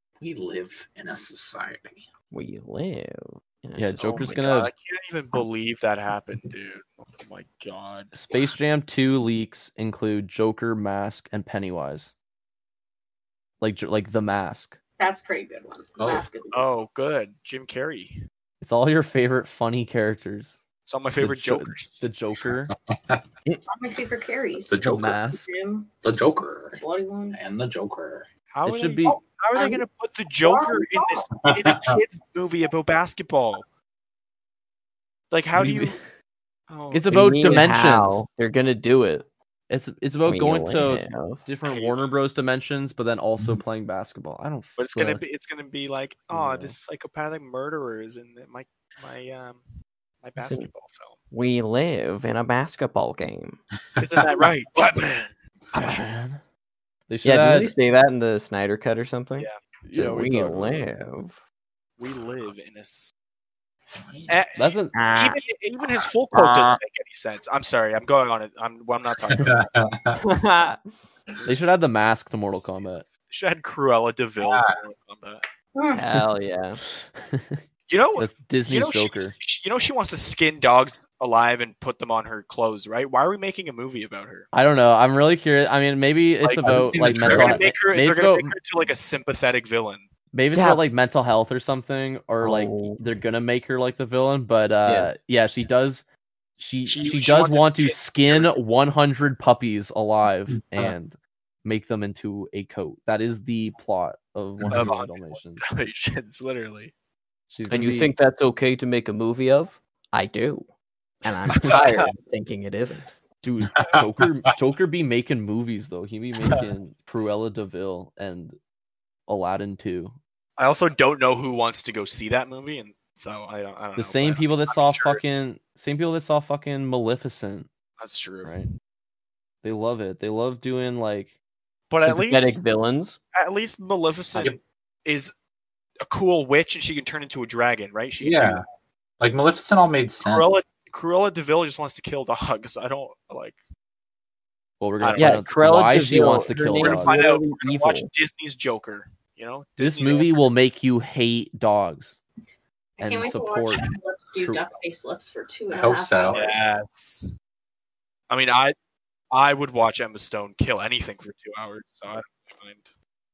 We live in a society. Where you live. And it's Yeah, just- Joker's oh my gonna- God, I can't even believe that happened, dude. Oh my god. Space Jam Two leaks include Joker, Mask, and Pennywise. Like, Jo- like the Mask. That's a pretty good one. Oh. Mask is- Oh, good. Jim Carrey. It's all your favorite funny characters. It's all my The favorite Jo- jokers. The Joker, One of my favorite carries. The the Joker. Mask. Jim, The Joker. Bloody one. And the Joker. How It are should they, be. how are they Um, gonna put the Joker in this in a kids movie about basketball? Like, how do we- you? Oh, It's I about mean, dimensions. how They're gonna do it. It's it's about We going to live. different Hey. Warner Bros. dimensions, but then also playing basketball. I don't. Mm-hmm. but it's gonna fucking- be it's gonna be like, oh, Yeah. this psychopathic murderer is in my my um my basketball film. we live in a basketball game. Isn't that right, Batman? Man. They should Yeah, add, did they say that in the Snyder cut or something? Yeah. you So know, we we talked about it. live. We live in a. s- eh, That's an Ah. even even his full quote Ah. doesn't make any sense. I'm sorry. I'm going on it. I'm well, I'm not talking. About it. Ah. They should add the mask to Mortal Kombat. Should add Cruella Deville. Ah. to Mortal Kombat. Hell yeah. You know, That's Disney's you know she, Joker. she- you know she wants to skin dogs alive and put them on her clothes, right? Why are we making a movie about her? I don't know. I'm really curious. I mean, maybe it's Like, I've about seen like the They're mental. gonna trailer. health. make her. Maybe They're it's gonna about make her into like a sympathetic villain. maybe it's Yeah. about like mental health or something, or like Oh. they're gonna make her like the villain. But uh, yeah, she does. She she, She- she does wants to want to skin skin everything. 100 puppies alive Mhm. and make them into a coat. That is the plot of 101 Dalmatians. It's literally. She's gonna And you be- think that's okay to make a movie of? I do. And I'm tired of thinking it isn't. Dude, Joker Joker be making movies though. He be making Cruella Deville and Aladdin too. I also don't know who wants to go see that movie, and so I don't. I don't The know, same but people that Oh, I'm saw sure- fucking same people that saw fucking Maleficent, That's true. right? They love it. They love doing like But at Sympathetic least, villains. at least Maleficent Yep. is a cool witch, and she can turn into a dragon, right? She can do yeah. that. Like Maleficent all made sense. Cruella, Cruella Deville just wants to kill dogs. I don't like. well we're I gonna don't find Yeah, know. out Cruella why de she wants to Vil, her kill name We're is dogs. gonna find out. literally We're gonna watch Disney's Joker. You know, This Disney's movie Joker. will make you hate dogs. I can't And wait support to watch Lips do Cru- duck face lips for two and a I half hope so. hours. Yes. I mean, I I would watch Emma Stone kill anything for two hours, so I don't mind.